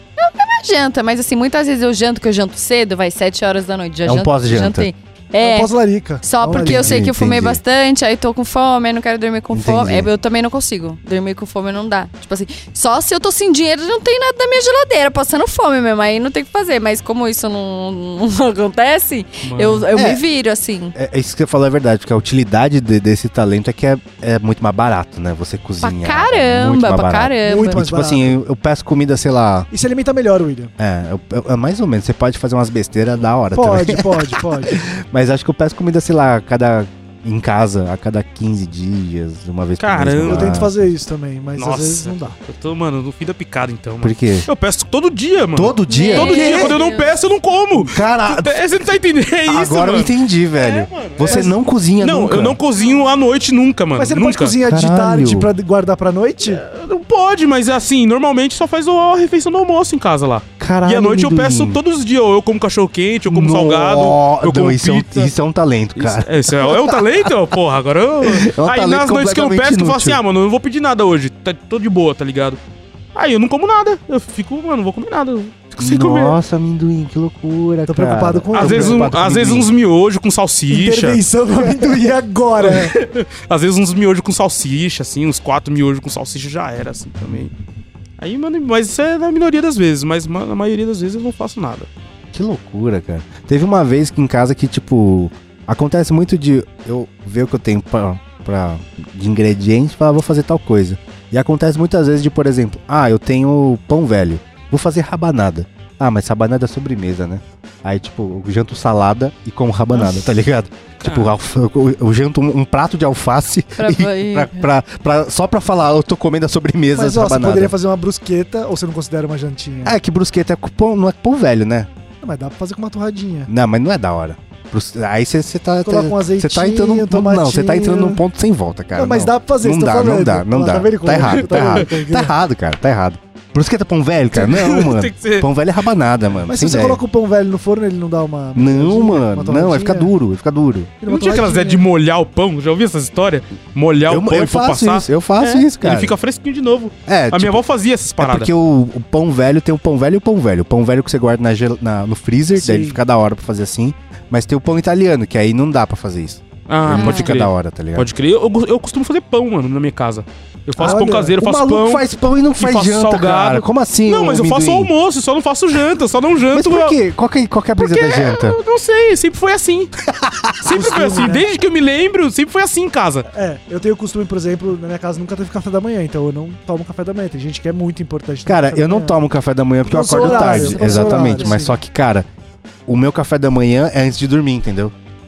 Não é janta, mas assim, muitas vezes eu janto, que eu janto cedo, vai 7 horas da noite. Já É um janto- pós-janta. jantei. É É, um pós-larica. Só É um porque eu larica. sei que eu fumei Entendi. bastante, aí tô com fome, aí não quero dormir com fome. Entendi. É, eu também não consigo. Dormir com fome não dá. Tipo assim, só se eu tô sem dinheiro, não tem nada na minha geladeira, passando fome mesmo. Aí não tem o que fazer. Mas como isso não, não acontece, eu, eu É. me viro, assim. É, é isso que você falou é verdade, porque a utilidade de- desse talento é que é, é muito mais barato, né? Você Pra cozinha. é muito caramba, mais pra barato. caramba. Muito E, mais tipo é barato. assim, eu, eu peço comida, sei lá. E se alimenta melhor, William. É, eu- eu- é mais ou menos. Você pode fazer umas besteiras da hora também. Pode, pode, pode. Mas acho que eu peço comida, sei lá, a cada. Em casa, a cada 15 dias, uma vez por mês. Caramba. sei Eu lá. tento fazer isso também, mas às Nossa. vezes não dá. Eu tô, mano, no fim da picada, então, mano. Por quê? Eu peço todo dia, mano. Todo dia? Todo Meu dia. Deus. Quando eu não peço, eu não como. Cara, É, Você não tá entendendo? É isso, agora eu mano. entendi, velho. É, mano, Você mas- não cozinha Não, nunca. eu não cozinho à noite nunca, mano. Mas você não nunca. É. pode cozinhar de Caralho. tarde pra guardar pra noite? Não pode, mas assim, normalmente só faz a refeição do almoço em casa lá. Caralho, e à noite eu amendoim. peço todos os dias. Ou eu como cachorro quente, eu como salgado, Nó- eu Não, como isso, pizza. É um, isso é um talento, Isso- cara. É, isso é, é um talento? Porra, agora eu. um aí talento nas noites que eu completamente peço, eu falo inútil. assim, ah, mano, eu não vou pedir nada hoje. Tá, tô de boa, tá ligado? Aí eu não como nada. Eu fico, mano, não vou comer nada. Eu Fico sem comer. Nossa, amendoim, que loucura, Tô cara. preocupado com Às eu vezes, um- preocupado com às vezes amendoim. uns miojos com salsicha. Intervenção do amendoim agora. Às vezes uns miojos com salsicha, assim, uns quatro miojos com salsicha já era, assim, também. Aí, mano, mas isso é na minoria das vezes, mas mano, na maioria das vezes eu não faço nada. Que loucura, cara. Teve uma vez que em casa que, tipo, acontece muito de eu ver o que eu tenho pra, pra, de ingredientes e falar, vou fazer tal coisa. E acontece muitas vezes de, por exemplo, ah, eu tenho pão velho, vou fazer rabanada. Ah, mas rabanada é sobremesa, né? Aí, tipo, eu janto salada e como rabanada, tá ligado? Tipo, alfa- eu- eu janto um, um prato de alface Pra- e- pra- pra- pra- só pra falar, "Ah, eu tô comendo a sobremesa Mas de ó, você rabanada. poderia fazer uma brusqueta ou você não considera uma jantinha? Ah, que brusqueta é com pão, não é pão velho, né? Não, mas dá pra fazer com uma torradinha. Não, mas não é da hora. Brus- Aí você tá. Coloca um Você azeitinho, tá entrando num ponto, não, você tá tomatinho. entrando num ponto sem volta, cara. não, mas dá pra fazer, Não você dá, tá falando. não dá, não Ó, dá. Tá, vendo como Tá eu- errado, tá errado. vendo? Tá errado, cara, tá errado. Brusqueta pão velho, cara? Não, mano. Tem que ser. Pão velho é rabanada, mano. Mas se Sem você ideia. coloca o pão velho no forno, ele não dá uma. uma Não, torradinha, mano. uma Não, vai torradinha? ficar duro, vai ficar duro. Ele Não uma tinha aquelas ideias de torradinha. molhar o pão? Já ouvi essa história? Molhar Eu, É o pão eu e for faço passar. isso, eu faço É, isso, cara. Ele fica fresquinho de novo. É, a tipo, minha avó fazia essas É paradas. porque o, o pão velho tem o pão velho e o pão velho. O pão velho que você guarda na gel- na- no freezer, daí Sim. ele fica da hora pra fazer assim. Mas tem o pão italiano, que aí não dá pra fazer isso. Ah, Ele não pode fica crer. da hora, tá ligado? Pode crer. Eu, eu costumo fazer pão, mano, na minha casa. Eu faço Olha, pão caseiro, eu o faço maluco pão. faz pão e não faz faço janta, salgado. cara. Como assim, Não, ô mas eu amendoim? faço almoço, só não faço janta, só não Mas janto. por quê? Qual que, é- qual que é a brisa Porque um da janta? eu não sei, sempre foi assim. sempre foi assim. Desde que eu me lembro, sempre foi assim em casa. É, eu tenho o costume, por exemplo, na minha casa nunca teve café da manhã, então eu não tomo café da manhã. Tem gente que é muito importante. tomar Cara, café eu da É. não manhã. tomo café da manhã porque eu Nosso acordo horário, tarde. nosso Exatamente, horário, mas sim. só que, cara, o meu café da manhã é antes de dormir, entendeu?